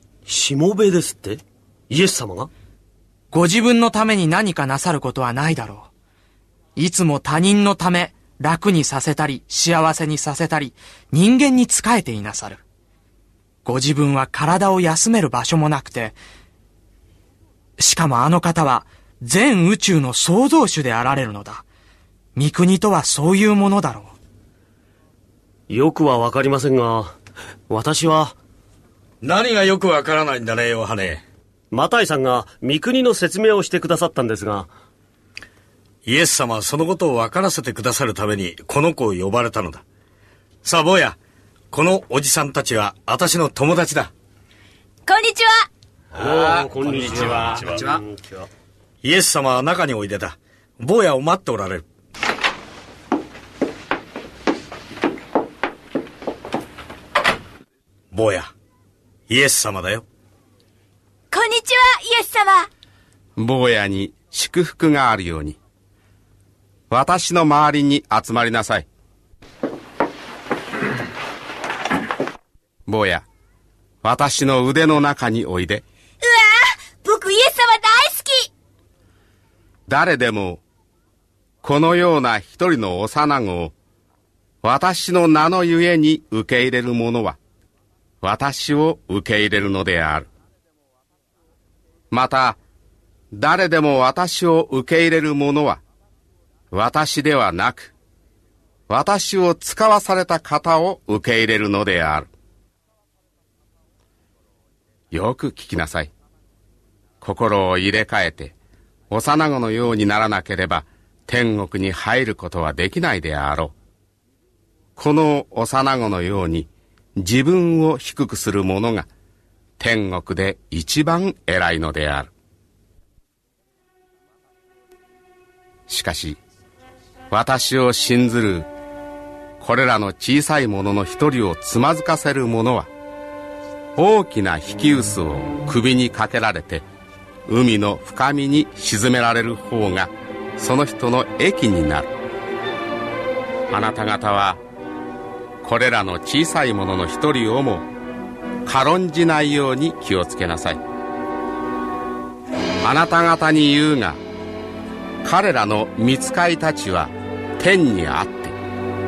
しもべですって？イエス様が？ご自分のために何かなさることはないだろう。いつも他人のため、楽にさせたり、幸せにさせたり、人間に仕えていなさる。ご自分は体を休める場所もなくて、しかもあの方は全宇宙の創造主であられるのだ。三国とはそういうものだろう。よくはわかりませんが、私は。何がよくわからないんだね、ヨハネ。マタイさんが三国の説明をしてくださったんですが。イエス様はそのことを分からせてくださるためにこの子を呼ばれたのだ。さあ、坊や、このおじさんたちは私の友達だ。こんにちは。ああ、こんにちは。こんにちは。イエス様は中においでた。坊やを待っておられる。坊や、イエス様だよ。こんにちは、イエス様。坊やに祝福があるように。私の周りに集まりなさい。坊や、私の腕の中においで。うわ僕イエス様大好き誰でも、このような一人の幼子を、私の名のゆえに受け入れる者は、私を受け入れるのである。また、誰でも私を受け入れる者は、私ではなく、私を使わされた方を受け入れるのである。よく聞きなさい。心を入れ替えて、幼子のようにならなければ、天国に入ることはできないであろう。この幼子のように、自分を低くする者が、天国で一番偉いのである。しかし、私を信ずる、これらの小さい者のの一人をつまずかせる者は、大きな引き薄を首にかけられて、海の深みに沈められる方が、その人の益になる。あなた方は、これらの小さい者の一人をも、軽んじないように気をつけなさい。あなた方に言うが、彼らの見つかいたちは天にあって、